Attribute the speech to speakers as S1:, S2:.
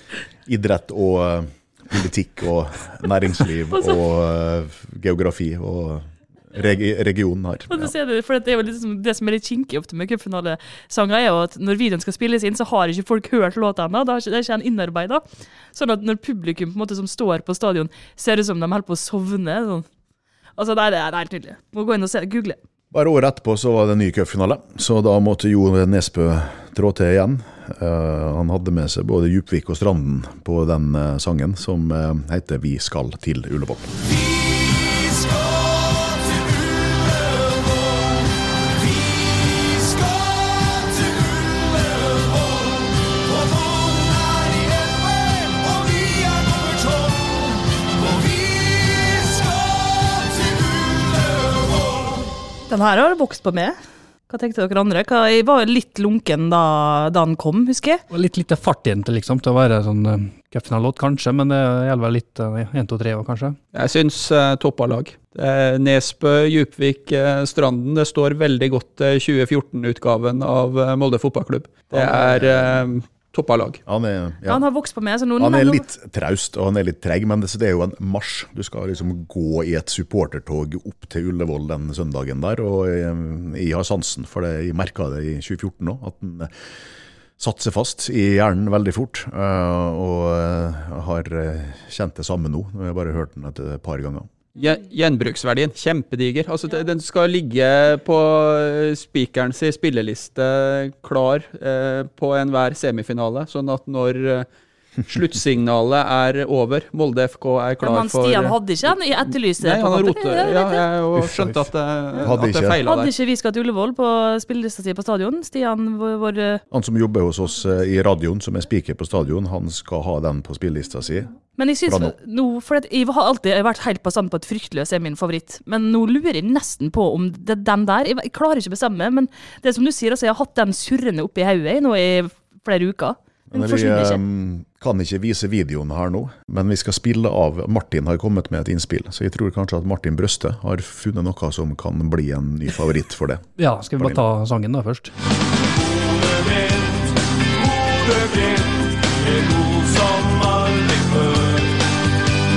S1: idrett og eh, politikk og næringsliv og eh, geografi og regi regionen her.
S2: Og det,
S1: Ja.
S2: for det er jo liksom det som er litt kinkig ofte med cupfinalesanger, er jo at når videoen skal spilles inn, så har ikke folk hørt låta ennå. Det er ikke en innarbeida. Sånn at når publikum på en måte som står på stadion, ser ut som de holder på å sovne. Sånn. Altså, det er, det er helt nydelig. Må gå inn og se, google.
S1: Bare året etterpå så var det en ny cupfinale, så da måtte Jo Nesbø trå til igjen. Eh, han hadde med seg både Djupvik og Stranden på den eh, sangen, som eh, heter 'Vi skal til Ullevål'.
S3: Vi skal til Ullevål. Vi skal til Ullevål. Og månen er i og vi er nummer tolv. Og vi skal til Ullevål.
S2: Den her har du vokst på meg. Hva tenkte dere andre? Hva, jeg var litt lunken da, da han kom, husker jeg.
S4: Og litt lite fartjente til, liksom, til å være sånn uh, cupfinalelåt, kanskje, men det gjelder vel litt uh, 1, 2, 3 år, kanskje.
S5: Jeg syns uh, toppa lag. Uh, Nesbø, Djupvik, uh, Stranden. Det står veldig godt eh, 2014-utgaven av eh, Molde fotballklubb. Det er eh, toppa lag.
S1: Han er, ja.
S2: Han har vokst på meg.
S1: Han er litt traust og han er litt treg, men det, det er jo en marsj. Du skal liksom gå i et supportertog opp til Ullevål den søndagen der, og jeg, jeg har sansen for det. Jeg merka det i 2014 òg, at den satser seg fast i hjernen veldig fort. eh, og eh, har eh, kjent det samme nå. Jeg har bare hørt den et par ganger.
S5: Gjen- Gjenbruksverdien, kjempediger. Altså, ja. Den skal ligge på spikerens spilleliste klar eh, på enhver semifinale, sånn at når eh, sluttsignalet er over, Molde FK er klar
S2: han
S5: for
S2: Stian hadde ikke han? i etterlyset
S5: Nei, han har rotet. Ja, jeg skjønte at det,
S1: Hadde
S5: at det feila der.
S2: Hadde ikke vi skal til Ullevål på spillelista si på stadion? Stian, vår, eh,
S1: Han som jobber hos oss eh, i radioen, som er spiker på stadion, han skal ha den på spillelista si.
S2: Men jeg synes
S1: nå.
S2: for jeg har alltid vært helt på stand på at Fryktløs er min favoritt. Men nå lurer jeg nesten på om det er den der. Jeg, jeg klarer ikke å bestemme, men det er som du sier, altså, jeg har hatt den surrende oppi hodet nå i flere uker.
S1: Men vi
S2: ikke.
S1: eh, kan ikke vise videoen her nå, men vi skal spille av Martin har kommet med et innspill. Så jeg tror kanskje at Martin Brøste har funnet noe som kan bli en ny favoritt for det.
S4: Ja, skal vi bare ta sangen da først?